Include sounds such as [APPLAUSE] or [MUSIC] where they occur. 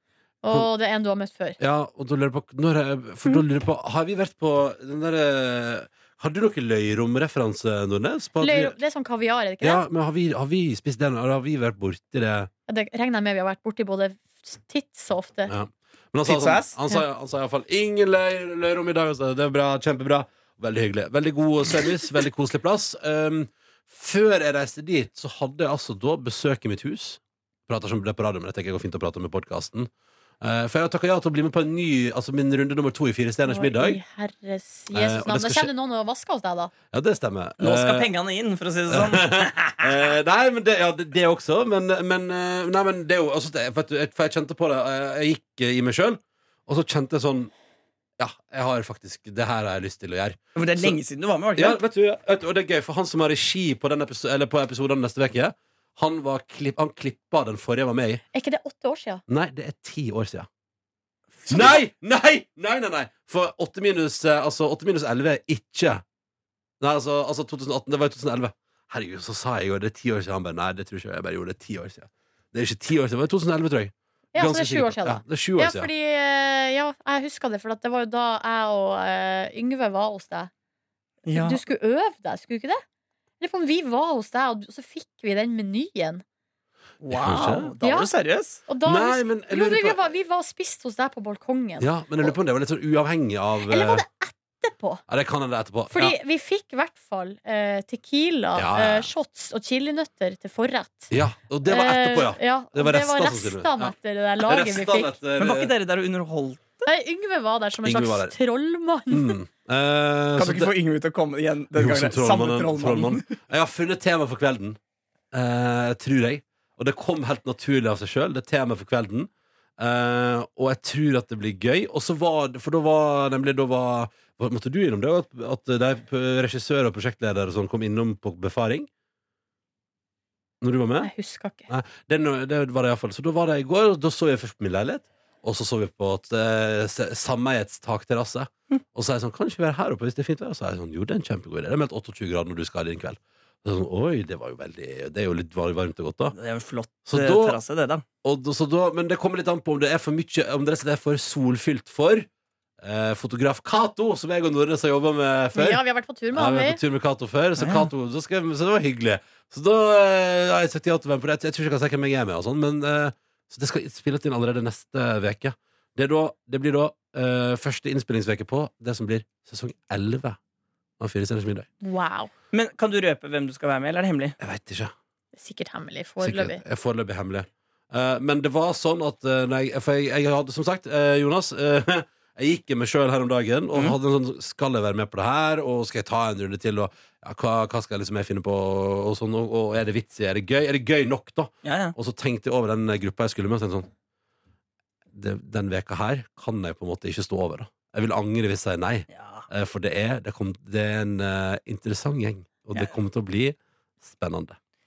Og det er en du har møtt før. Ja, og da lurer jeg på, når jeg, for da lurer jeg på Har vi vært på den derre Har du noen løyromreferanse, Nordnes? På at vi- Løy- Det er sånn kaviar, er det ikke det? Ja, men har vi, har vi spist den? Eller har vi vært borti det? Det regner jeg med vi har vært borti både titt så ofte. Ja. Men han sa, Pizza ass? sånn, han sa, han sa iallfall 'ingen løy- løyrom i dag'. og så, Det er bra, kjempebra. Veldig hyggelig. Veldig god service, veldig koselig plass. Um, før jeg reiste dit, så hadde jeg altså da besøk i mitt hus. Prater som det på radio, men jeg tenker jeg går fint å prate om i podkasten. Eh, for jeg har takka ja til å bli med på en ny, altså min runde nummer to i Fire stjerners Oi, middag. Herres Eh, og Jesus det navn. Da skal kommer det noen og vasker hos deg, da. Ja, det stemmer. Nå skal Eh, pengene inn, for å si [LAUGHS] det sånn. eh, nei, men det, ja, det, det også. Men, men, eh, nei, men det er jo altså, det, for, at, du- for jeg kjente på det. eh, Jeg gikk eh, i meg sjøl, og så kjente jeg sånn Ja, jeg har faktisk Det her har jeg lyst til å gjøre. For det er lenge siden du var med, var det Ja, ikke? det? vet du, vet du, Og det er gøy, for han som har regi på, den episo eller på episoden neste uke, han, var klipp, han klippa den forrige jeg var med i. Er ikke det åtte år sia? Nei, det er ti år sia. Nei! Nei! Nei, nei, nei! For 8 minus, eh, altså, 8 minus 11 er ikke Nei, altså, altså 2018, det var i 2011. Herregud, så sa jeg i går det er ti år siden. Han bare nei, det tror jeg ikke. Jeg bare gjorde det er ti år siden. Det er ikke ti år siden, det var i 2011, tror jeg. Ja, så Ganske det er sju år sikkert. siden, da. Ja, det er sju år Ja, siden. fordi, eh, ja, jeg husker det, for at det var jo da jeg og eh, Yngve var hos deg. Ja. Du skulle øve deg, skulle du ikke det? Eller om vi var hos deg, og du- så fikk vi den menyen. Wow, da Ja. var du seriøs. Og da Nei, men jeg jo, lurer vi, på- var, vi var og spiste hos deg på balkongen. Ja, men jeg lurer på om det var litt sånn uavhengig av Eller var eh, det etterpå. Ja, det kan hende etterpå. Fordi vi fikk i hvert fall eh, tequila, Ja, ja, ja. eh, shots og chilinøtter til forrett. ja. ja, og det var etterpå, ja. Eh, ja og Det det var var restene, sannsynligvis. restene Ja. etter det der laget vi Restene fikk. etter Men var ikke dere der og underholdt? Nei, Yngve var der som en Yngve var slags trollmann. mm. Eh, Kan så du ikke få Yngve til å komme igjen det- den Jo, som gangen? Samme trollmannen- trollmann. trollmann. Jeg har funnet tema for kvelden, eh, tror jeg. Og det kom helt naturlig av seg sjøl. Det er tema for kvelden. Eh, og jeg tror at det blir gøy. Og så var det, For da var nemlig da var, hva- Måtte du innom det? At, at de p- regissør og prosjektleder og sånn kom innom på befaring? Når du var med? Jeg husker ikke. Nei, det, er noe- det var det iallfall. Så da var det i går, og da så vi først på min leilighet. Og så så vi på et eh, se- sameiets takterrasse. Og så er jeg sånn, kan du ikke være her oppe hvis det er fint vær? Og så er jeg sånn, jo, det er en kjempegod idé. Det er meldt 28 grader når du skal her i kveld. Og så er jeg sånn, Oi, det var jo veldig Det er jo litt var- varmt og godt, da. [LAUGHS] Det er jo en flott Så eh, da- terrasse, det, da. Og, da- så da men det kommer litt an på om det er for mye Om det rett og slett er for solfylt for eh, fotograf Cato, som jeg og Nordnes har jobba med før. Ja, vi har vært på tur med Ja, vi Avi. var på tur med Cato før, så, Ja, ja. Cato- så, skal, jeg- så det var hyggelig. Så da eh, har jeg sagt ja til hvem på det. Jeg tror ikke jeg kan si hvem jeg er med, og sånn, men eh, så det skal spilles inn allerede neste uke. Det, er da, det blir da eh, første innspillingsveke på det som blir sesong 11 av Fire stjerners middag. Wow. Men kan du røpe hvem du skal være med, eller er det hemmelig? Jeg veit ikke. Det er Sikkert hemmelig Sikkert. foreløpig. Jeg er Foreløpig hemmelig. Eh, men det var sånn at eh, når jeg, For jeg, jeg hadde, som sagt, eh, Jonas eh, [LAUGHS] Jeg gikk i meg sjøl her om dagen og Mhm. hadde en sånn Skal jeg være med på det her, og skal jeg ta en runde til, og ja, hva, hva skal jeg liksom jeg finne på, og, og sånn, og, og er det vits i, er det gøy? Er det gøy nok, da? Ja, ja. Og så tenkte jeg over den gruppa jeg skulle med, og tenkte sånn det, Den veka her kan jeg på en måte ikke stå over, da. Jeg vil angre hvis jeg sier nei, ja. eh, for det er, det kom, det er en eh, interessant gjeng, og det Ja. kommer til å bli spennende.